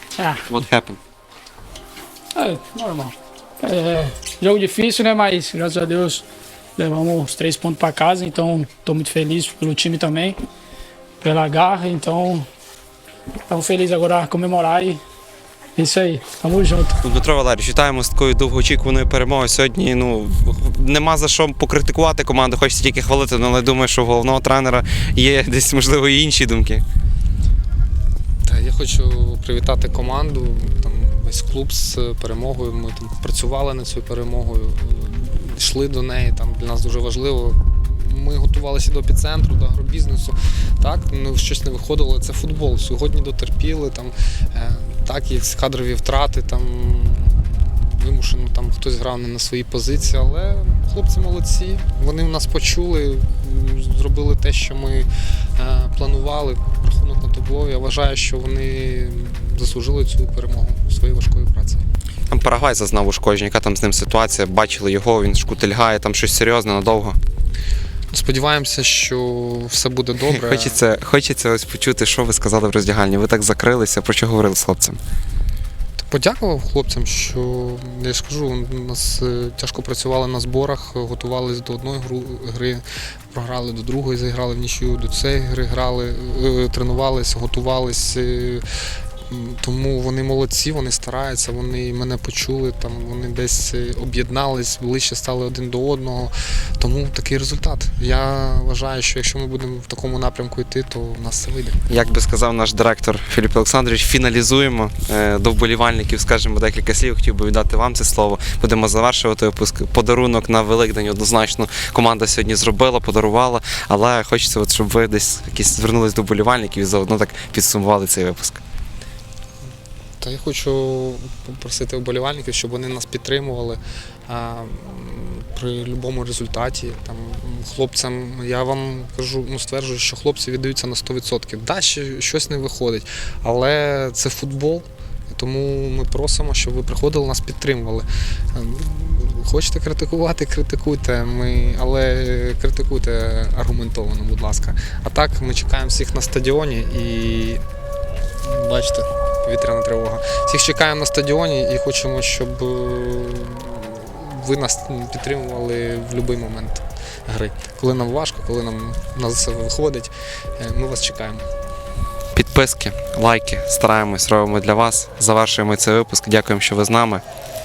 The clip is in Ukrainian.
Ah, What happened? É, jogo difícil, né? Mas graças a Deus levamos os três pontos para casa, então estou muito feliz pelo time também, pela garra, então estamos felizes agora a comemorar e é isso aí, tamo junto. Дмитро Валерійович, вітаємо з такою довгоочікуваною перемогою. Сьогодні ну нема за що покритикувати команду, хочеться тільки хвалити, ну, але думаю, що у головного тренера є десь можливо і інші думки. Та я хочу привітати команду, там весь клуб з перемогою. Ми там працювали над цією перемогою, йшли до неї. Там для нас дуже важливо. Ми готувалися до епіцентру, до агробізнесу. Так, ну щось не виходило. Це футбол. Сьогодні дотерпіли. Там е, так, є кадрові втрати, там вимушено там хтось грав не на своїй позиції, але хлопці молодці. Вони в нас почули, зробили те, що ми е, планували. Рахунок на табло. Я вважаю, що вони заслужили цю перемогу своєю важкою працею. Там Парагвай зазнав ушкодження, яка там з ним ситуація. Бачили його, він шкутильгає, там щось серйозне надовго. Сподіваємося, що все буде добре. Хочеться, хочеться ось почути, що ви сказали в роздягальні. Ви так закрилися, про що говорили з хлопцем? Подякував хлопцям, що я ж кажу, нас е, тяжко працювали на зборах, готувалися до одної гри, програли до другої, заіграли в нічию, до цієї гри грали, е, тренувалися, готувалися. Тому вони молодці, вони стараються, вони мене почули, там вони десь е, об'єднались, ближче стали один до одного. Тому такий результат. Я вважаю, що якщо ми будемо в такому напрямку йти, то в нас це вийде. Як би сказав наш директор Філіп Олександрович, фіналізуємо Е, до вболівальників, скажемо декілька слів. Хотів би віддати вам це слово. Будемо завершувати випуск. Подарунок на Великдень однозначно команда сьогодні зробила, подарувала. Але хочеться, от, щоб ви десь якісь звернулись до вболівальників і заодно так підсумували цей випуск. Та я хочу попросити вболівальників, щоб вони нас підтримували. А, при будь-якому результаті. Там хлопцям, я вам кажу, ну стверджую, що хлопці віддаються на 100%. Да, ще щось не виходить, але це футбол. Тому ми просимо, щоб ви приходили, нас підтримували. Ем, Хочете критикувати, критикуйте, ми, але критикуйте аргументовано, будь ласка. А так ми чекаємо всіх на стадіоні і бачите, повітряна тривога. Всіх чекаємо на стадіоні і хочемо, щоб е, ви нас підтримували в будь-який момент гри. Коли нам важко, коли нам нас виходить, е, ми вас чекаємо. Підписки, лайки, стараємось, робимо для вас. Завершуємо цей випуск. Дякуємо, що ви з нами.